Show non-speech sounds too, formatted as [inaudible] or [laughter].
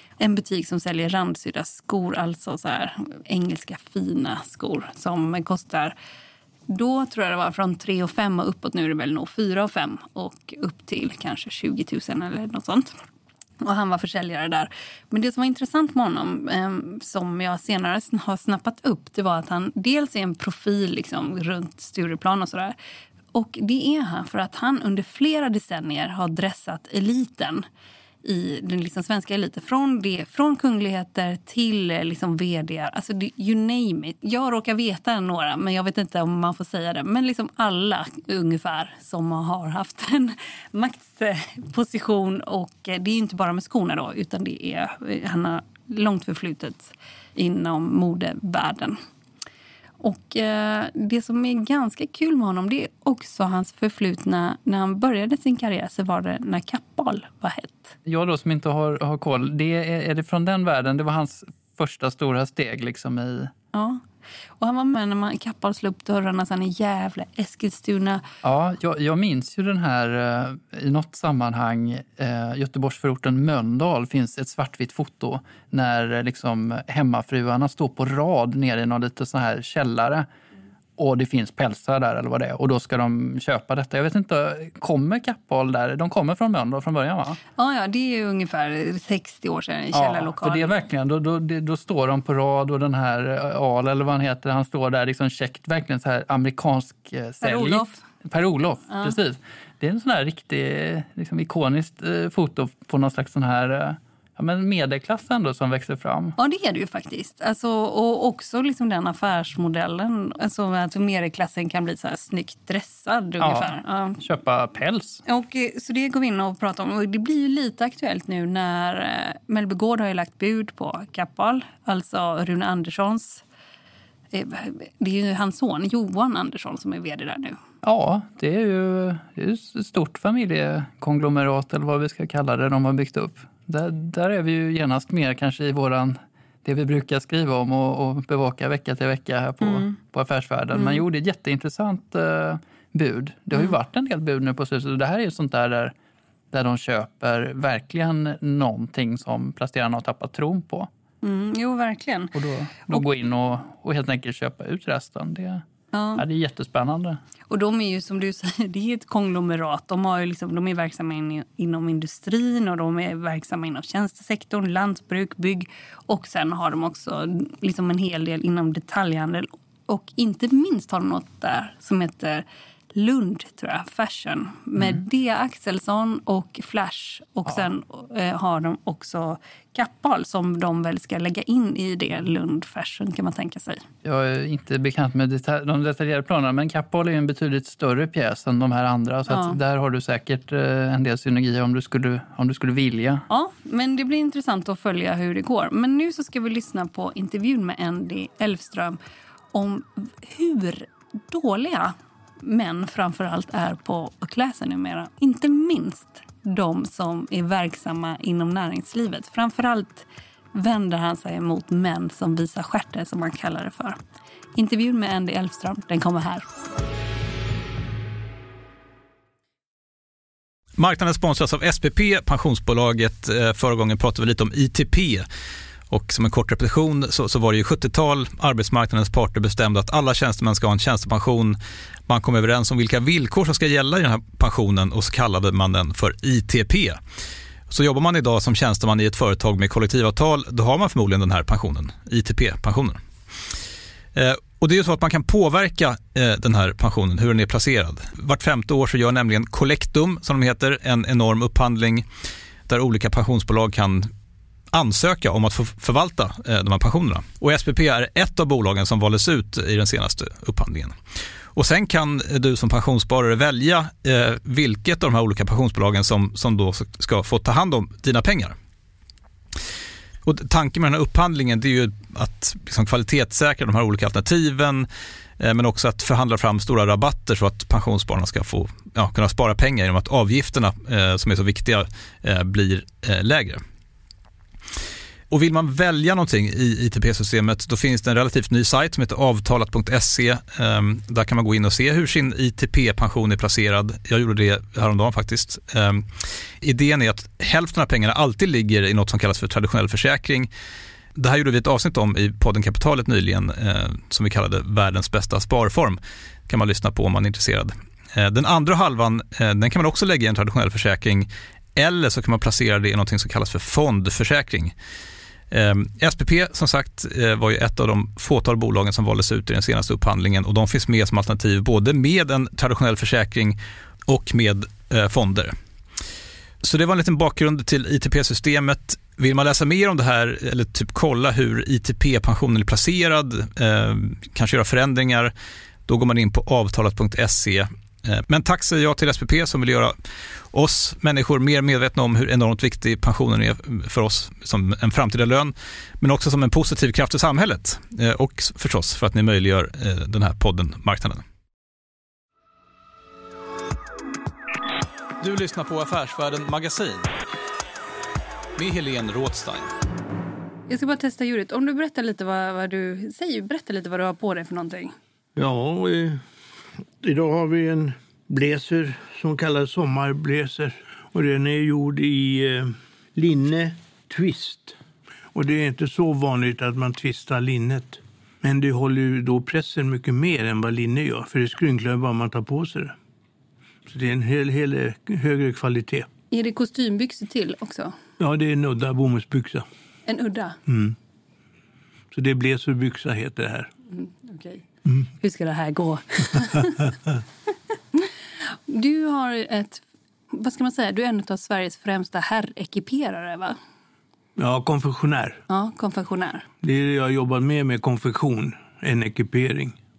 En butik som säljer randsydda skor, alltså så här engelska fina skor som kostar då tror jag det var från 3 och 5 och uppåt. Nu är det väl nog 4 och 5 och upp till kanske 20 000 eller något sånt. Och han var försäljare där. Men det som var intressant med honom, eh, som jag senare har snappat upp, det var att han dels är en profil liksom, runt Stureplan och sådär. Och det är han för att han under flera decennier har dressat eliten i den liksom svenska eliten. Från, det, från kungligheter till eh, liksom vd. Alltså, you name it. Jag råkar veta några, men jag vet inte om man får säga det. Men liksom alla ungefär som har haft en [laughs] maktposition. Och eh, det är inte bara med skorna då, utan det är, eh, han har långt förflutet inom modevärlden. Och eh, Det som är ganska kul med honom det är också hans förflutna. När han började sin karriär så var det när Kappahl var hett. Jag då som inte har, har koll, det är, är det från den världen? Det var hans första stora steg liksom i... Ja. Och han var med när man Kappahl slog upp dörrarna sen i Gävle, Eskilstuna. Ja, jag, jag minns ju den här eh, i något sammanhang. Eh, Göteborgsförorten Mölndal finns ett svartvitt foto när eh, liksom, hemmafruarna står på rad nere i någon liten sån här källare och det finns pälsar där eller vad det är. Och då ska de köpa detta. Jag vet inte, kommer Kappahl där? De kommer från Mölndal från början va? Ja, ja, det är ungefär 60 år sedan i källarlokalen. Ja, för det är verkligen, då, då, då står de på rad och den här eh, Al eller vad han heter, han står där liksom käckt, verkligen så här amerikansk eh, sälj. Per-Olof. Per-Olof, ja. precis. Det är en sån här riktig, liksom ikoniskt eh, foto på någon slags sån här ja, men medelklass ändå som växer fram. Ja, det är det ju faktiskt. Alltså, och också liksom den affärsmodellen. Alltså att medelklassen kan bli så här snyggt dressad ungefär. Ja, köpa päls. Och, eh, så det går vi in och pratar om. Och det blir ju lite aktuellt nu när eh, Mellby Gård har lagt bud på Kappahl, alltså Rune Anderssons eh, det är ju hans son Johan Andersson som är vd där nu. Ja, det är ju ett stort familjekonglomerat eller vad vi ska kalla det de har byggt upp. Där, där är vi ju genast mer kanske i våran det vi brukar skriva om och, och bevaka vecka till vecka här på, mm. på Affärsvärlden. Mm. Men jo, det är ett jätteintressant uh, bud. Det har ju mm. varit en del bud nu på slutet. Det här är ju sånt där, där där de köper verkligen någonting som placerarna har tappat tron på. Mm, jo, verkligen. Och då, då och, gå in och, och helt enkelt köpa ut resten. Det, ja. Det är jättespännande. Och de är ju som du säger, [laughs] det är ett konglomerat. De, har ju liksom, de är verksamma in, inom industrin och de är verksamma inom tjänstesektorn, lantbruk, bygg. Och sen har de också liksom en hel del inom detaljhandel. Och inte minst har de något där som heter Lund, tror jag, Fashion med mm. D. Axelsson och Flash. Och ja. sen eh, har de också Kappahl som de väl ska lägga in i det Lund Fashion kan man tänka sig. Jag är inte bekant med detalj, de detaljerade planerna men Kappahl är en betydligt större pjäs än de här andra. Så ja. där har du säkert eh, en del synergier om du, skulle, om du skulle vilja. Ja, men det blir intressant att följa hur det går. Men nu så ska vi lyssna på intervjun med Andy Elfström om hur dåliga män framför allt är på att klä sig numera. Inte minst de som är verksamma inom näringslivet. Framför allt vänder han sig mot män som visar stjärten, som man kallar det för. Intervjun med Andy Elfström den kommer här. Marknaden sponsras av SPP, pensionsbolaget. Eh, förra gången pratade vi lite om ITP. Och som en kort repetition så, så var det ju 70-tal, arbetsmarknadens parter bestämde att alla tjänstemän ska ha en tjänstepension. Man kom överens om vilka villkor som ska gälla i den här pensionen och så kallade man den för ITP. Så jobbar man idag som tjänsteman i ett företag med kollektivavtal, då har man förmodligen den här pensionen, ITP-pensionen. Eh, och det är ju så att man kan påverka eh, den här pensionen, hur den är placerad. Vart femte år så gör nämligen Collectum, som de heter, en enorm upphandling där olika pensionsbolag kan ansöka om att få förvalta eh, de här pensionerna. Och SPP är ett av bolagen som valdes ut i den senaste upphandlingen. Och sen kan du som pensionssparare välja eh, vilket av de här olika pensionsbolagen som, som då ska få ta hand om dina pengar. Och tanken med den här upphandlingen är ju att liksom kvalitetssäkra de här olika alternativen eh, men också att förhandla fram stora rabatter så att pensionsspararna ska få ja, kunna spara pengar genom att avgifterna eh, som är så viktiga eh, blir eh, lägre. Och vill man välja någonting i ITP-systemet då finns det en relativt ny sajt som heter avtalat.se. Ehm, där kan man gå in och se hur sin ITP-pension är placerad. Jag gjorde det häromdagen faktiskt. Ehm, idén är att hälften av pengarna alltid ligger i något som kallas för traditionell försäkring. Det här gjorde vi ett avsnitt om i podden Kapitalet nyligen eh, som vi kallade världens bästa sparform. kan man lyssna på om man är intresserad. Eh, den andra halvan eh, den kan man också lägga i en traditionell försäkring eller så kan man placera det i något som kallas för fondförsäkring. Eh, SPP som sagt eh, var ju ett av de fåtal bolagen som valdes ut i den senaste upphandlingen och de finns med som alternativ både med en traditionell försäkring och med eh, fonder. Så det var en liten bakgrund till ITP-systemet. Vill man läsa mer om det här eller typ kolla hur ITP-pensionen är placerad, eh, kanske göra förändringar, då går man in på avtalat.se men tack säger jag till SPP som vill göra oss människor mer medvetna om hur enormt viktig pensionen är för oss som en framtida lön, men också som en positiv kraft i samhället. Eh, Och förstås för att ni möjliggör eh, den här podden Marknaden. Du lyssnar på Affärsvärlden Magasin med Helene Rådstein. Jag ska bara testa ljudet. Om du berättar lite vad, vad du säger, berätta lite vad du har på dig för någonting. Ja, eh, idag har vi en blazer som kallas sommarblazer. Och den är gjord i eh, linne twist. Och det är inte så vanligt att man twistar linnet. Men det håller ju då pressen mycket mer än vad linne gör. För det skrynklar bara man tar på sig det. Så det är en hel, hel högre kvalitet. Är det kostymbyxor till också? Ja, det är en udda bomullsbyxa. En udda? Så det är blazerbyxa heter det här. Okej. Hur ska det här gå? [laughs] du har ett... Vad ska man säga? Du är en av Sveriges främsta herrekiperare, va? Ja, konfektionär. Ja, konfektionär. Det är det jag jobbar med med konfektion, en ekipering.